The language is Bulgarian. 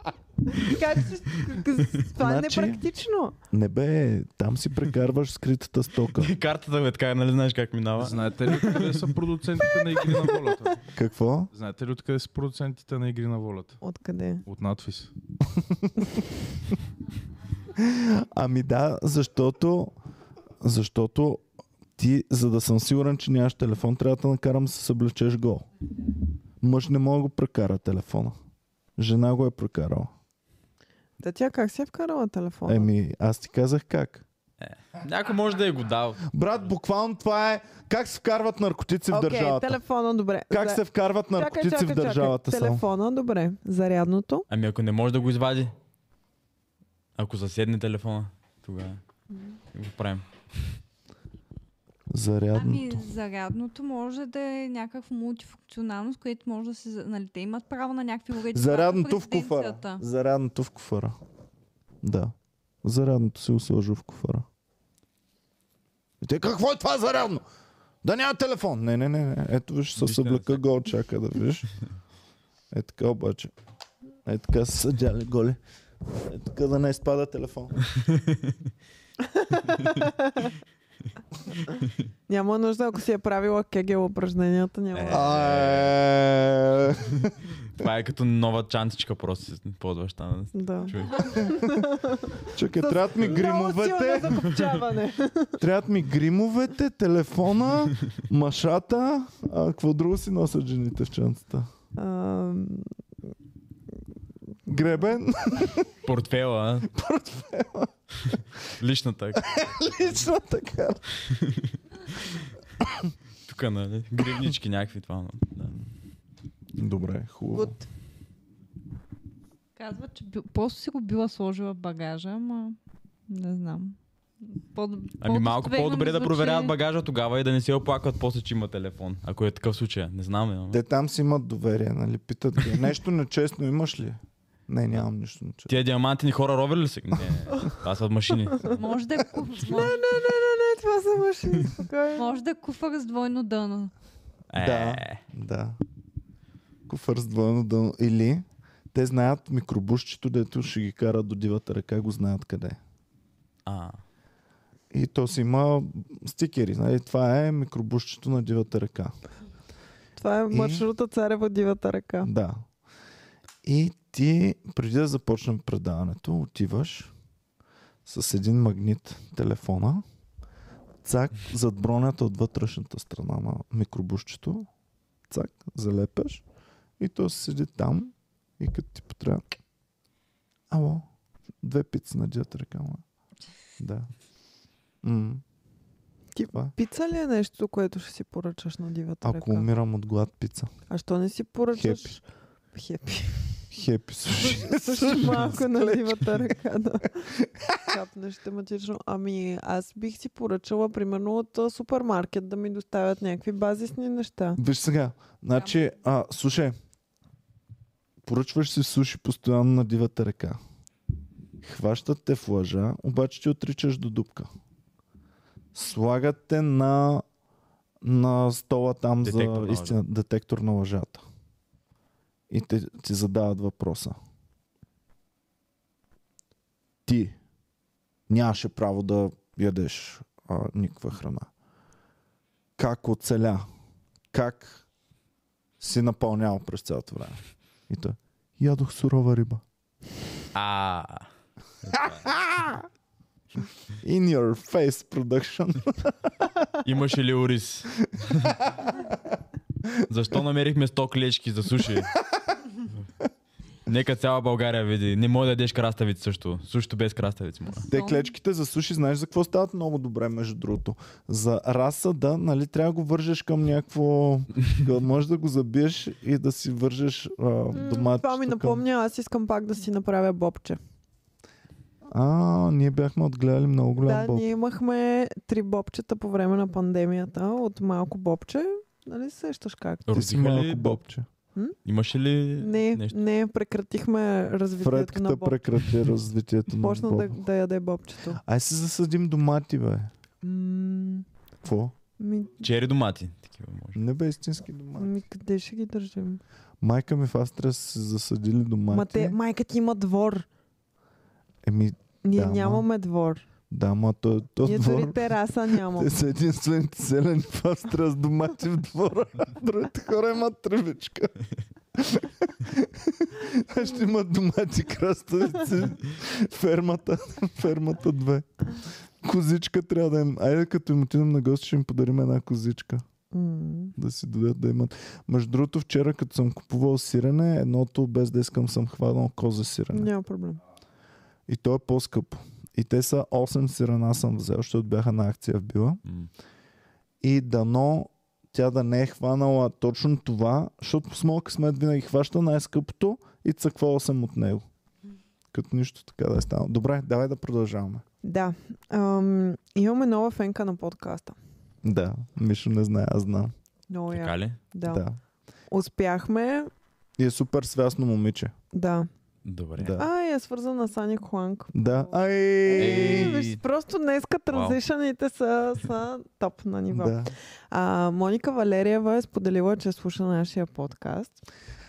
Как ще... Това е Значи- непрактично. Не бе, там си прекарваш скритата стока. Картата бе, така, нали знаеш как минава? Знаете ли откъде са продуцентите на игри на волята? Какво? Знаете ли откъде са продуцентите на игри на волята? Откъде? От надвис. Ами да, защото, защото ти, за да съм сигурен, че нямаш телефон, трябва да те накарам да се съблечеш гол. Мъж не мога да го прекара телефона. Жена го е прекарала. Та тя как си е вкарала телефона? Еми, аз ти казах как. Някой може да е го дал. Брат, буквално това е как се вкарват наркотици в Окей, държавата. телефона, добре. Как За- се вкарват наркотици в държавата чакай. само. Телефона, добре. Зарядното. Ами ако не може да го извади. Ако заседне телефона, тогава го правим. Зарядното. Ами зарядното може да е някаква мултифункционалност, което може да се... Нали, те имат право на някакви уреди. Това е Зарядното в президенцията. куфара. Зарядното в куфара. Да. Зарядното се сложи в куфара. И те, какво е това зарядно? Да няма телефон. Не, не, не. не. Ето виж, със Вижте, съблека сега. гол чака да виж. Е така обаче. Е така са съдяли голи. Е така да не изпада телефон. Няма нужда, ако си е правила кегел упражненията, няма. Е. Е. Аее. Това е като нова чантичка, просто си ползваш там. Да. Човек. Чакай, С трябват ми Много силно гримовете, закопчаване. трябват ми гримовете, телефона, машата, а какво друго си носят жените в чантата? Ам, Гребен, Портфела. Портфела. Личната. лична така. Тук, нали? Гривнички някакви това. но, Да. Ами Добре, хубаво. good. Казва, че бил, просто си го била сложила в багажа, ама не знам. По, Ами малко по-достоверно по-добре ми да звучи- проверяват багажа тогава и да не се оплакват после, че има телефон. Ако е такъв случай. Не знам. Е, Те там си имат доверие, нали? Питат ги. Нещо нечестно имаш ли? Не, нямам нищо нечестно. Тия диамантини хора ровели ли си? Не, не, това са машини. Може да, е куф, може, Не, не, не, не, това са машини. Спокойно. може да е куфър с двойно дъно. Е, Да. Да. Куфър с двойно дъно. Или те знаят микробушчето, дето ще ги кара до дивата ръка, го знаят къде. е. А, И то си има стикери. Нали? Това е микробушчето на дивата ръка. Това е маршрута Царева дивата ръка. Да. И ти, преди да започнем предаването, отиваш с един магнит телефона, цак, зад бронята от вътрешната страна на микробушчето, цак, залепяш и то седи там и като ти потрябва. Ало, две пици на дията ръка, ма. Да. М. Ти- Това. Пица ли е нещо, което ще си поръчаш на дивата Ако ръка? умирам от глад пица. А що не си поръчаш? Хепи. Хепи суши. Също малко на дивата ръка, да. Капнеш тематично. Ами аз бих си поръчала, примерно, от а, супермаркет да ми доставят някакви базисни неща. Виж сега, значи, а, слушай, поръчваш си суши постоянно на дивата ръка. Хващат те в лъжа, обаче ти отричаш до дупка. Слагат те на, на стола там Детектор на за лъжа. истина, детектор на лъжата. И те ти задават въпроса. Ти нямаше право да ядеш а, никаква храна. Как оцеля? Как си напълнял през цялото време? И той, ядох сурова риба. а, In your face production. имаше ли ориз? Защо намерихме 100 клечки за суши? Нека цяла България види. Не може да ядеш краставици също. Сушито без краставици, моля. Те Сон. клечките за суши, знаеш за какво стават много добре, между другото. За раса, да, нали, трябва да го вържеш към някакво... към- Може да го забиеш и да си вържеш а, М, доматчето Това ми към- напомня, аз искам пак да си направя бобче. А, ние бяхме отгледали много голям Да, боб. ние имахме три бобчета по време на пандемията от малко бобче. Нали сещаш как? Ти си Родиха ли малко боб? бобче. Имаше ли Не, нещо? не, прекратихме развитието на Фредката бобче. прекрати развитието на Почна да, боба. да яде бобчето. Ай се засадим домати, бе. М, Какво? Ми, Чери домати. Такива може. Не бе истински домати. ми къде ще ги държим? Майка ми в Астрия са се засадили домати. Ма те, майка ти има двор. Еми, Ние Да, ма. нямаме двор. да, ма то, то Ние двор... дори тераса нямаме. Те са единствените селени в Австрия с домати в двора. Другите хора имат тръбичка. А Ще имат домати, краставици, фермата, фермата 2. Козичка трябва да им... Айде като им отидем на гости, ще им подарим една козичка. М, Да си дадат да имат. Между другото, вчера като съм купувал сирене, едното без да искам съм хванал коза сирене. Няма проблем. И то е по-скъпо. И те са 8 сирена съм взел, защото бяха на акция в Била. М. И дано тя да не е хванала точно това, защото с моят късмет винаги хваща най-скъпото и цъквала съм от него. Като нищо така да е станало. Добре, давай да продължаваме. Да. Ам, имаме нова фенка на подкаста. Да, Мишо не знае, аз знам. Много я. Така ли? Да. Да. да. Успяхме. И е супер свясно момиче. Да. Добре. Да. А, и е свързана с Ани Хуанг. Да. Ай! Е, Ей. виж, просто днеска транзишъните са, са топ на ниво. Да. А, Моника Валериева е споделила, че слуша нашия подкаст.